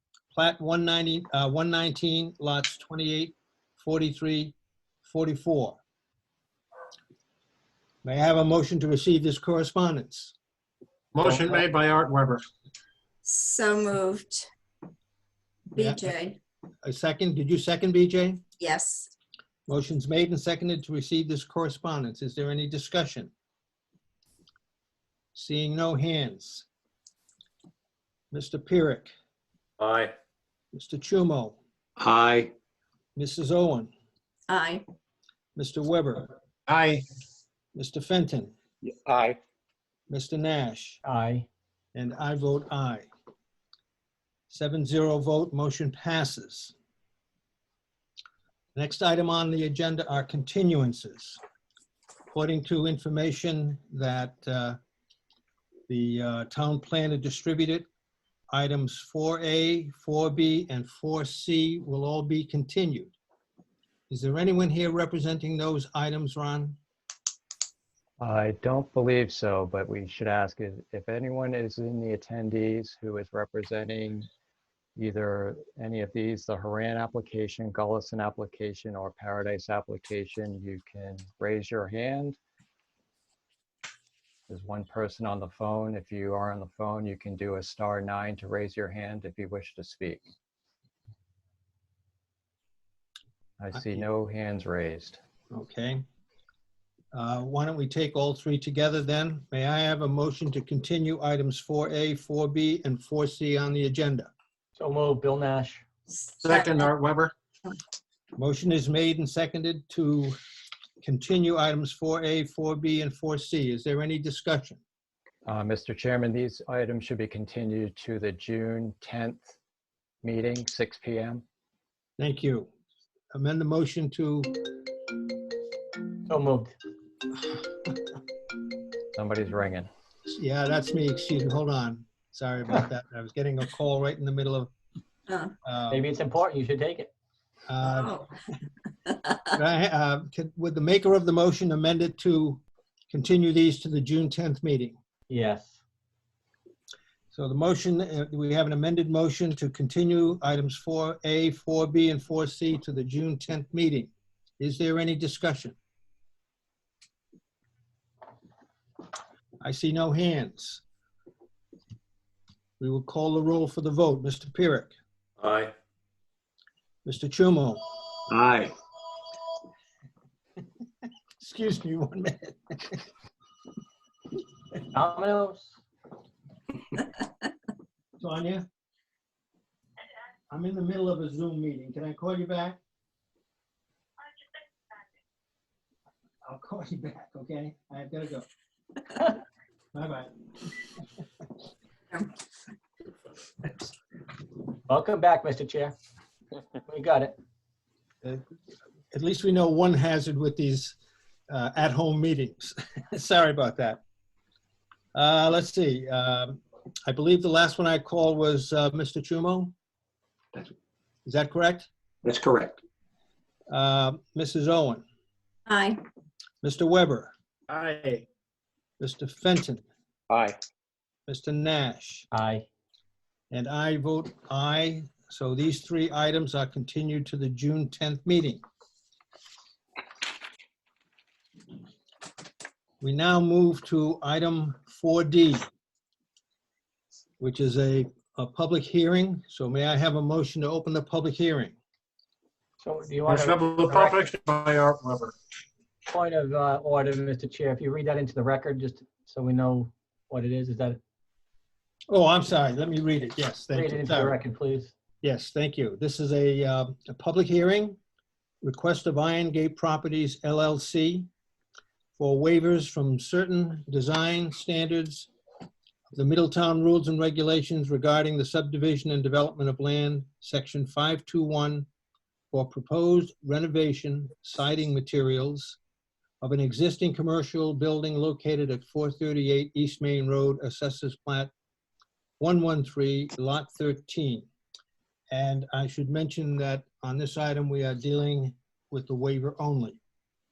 Plat 190, uh, 119, lots 28, 43, 44. May I have a motion to receive this correspondence? Motion made by Art Weber. So moved. Yeah. BJ, A second, did you second, BJ? yes. Motion's made and seconded to receive this correspondence. Is there any discussion? Seeing no hands. Mr. Pyrick, Aye. Mr. Chumo, Aye. Mrs. Owen, Aye. Mr. Weber, Aye. Mr. Fenton, Aye. Mr. Nash, Aye. and I vote aye. Seven zero vote, motion passes. Next item on the agenda are continuances. According to information that uh, the uh, town planner distributed, items 4A, 4B, and 4C will all be continued. Is there anyone here representing those items, Ron? I don't believe so, but we should ask if, if anyone is in the attendees who is representing either any of these, the Haran application, Gullison application, or Paradise application, you can raise your hand. There's one person on the phone. If you are on the phone, you can do a star nine to raise your hand if you wish to speak. I see no hands raised. Okay. Uh, Why don't we take all three together then? May I have a motion to continue items 4A, 4B, and 4C on the agenda? So moved, Bill Nash. Second, Art Weber. Motion is made and seconded to continue items 4A, 4B, and 4C. Is there any discussion? Uh, Mr. Chairman, these items should be continued to the June 10th meeting, 6 PM. Thank you. Amend the motion to, So moved. Somebody's ringing. yeah, that's me, excuse me, hold on. Sorry about that. I was getting a call right in the middle of. Uh, uh, Maybe it's important, you should take it. uh, oh, Could I, uh, could- Would the maker of the motion amend it to continue these to the June 10th meeting? Yes. So the motion, uh, we have an amended motion to continue items 4A, 4B, and 4C to the June 10th meeting. Is there any discussion? I see no hands. We will call the roll for the vote. Mr. Pyrick, Aye. Mr. Chumo, Aye. excuse me one minute, Dominoes? Sonia? I'm in the middle of a Zoom meeting. Can I call you back? I'll call you back, okay? I've got to go. Bye-bye. Welcome back, Mr. Chair. We got it. At least we know one hazard with these uh, at-home meetings. Sorry about that. Uh, Let's see. um, I believe the last one I called was uh, Mr. Chumo. That's- Is that correct? That's correct. Uh, Mrs. Owen, Aye. Mr. Weber, Aye. Mr. Fenton, Aye. Mr. Nash, Aye. And I vote aye. So these three items are continued to the June 10th meeting. We now move to item 4D, which is a, a public hearing. So may I have a motion to open the public hearing? So do you want Motion a of the public by Art Weber. point of uh, order, Mr. Chair? If you read that into the record, just so we know what it is, is that, Oh, I'm sorry. Let me read it. Yes, thank read it you. into the Sorry. record, please. Yes, thank you. This is a, uh, a public hearing, request of Iron Gate Properties LLC for waivers from certain design standards of the Middletown Rules and Regulations regarding the subdivision and development of land, section 521, for proposed renovation siding materials of an existing commercial building located at 438 East Main Road, Assessors Plat 113, Lot 13. And I should mention that on this item, we are dealing with the waiver only.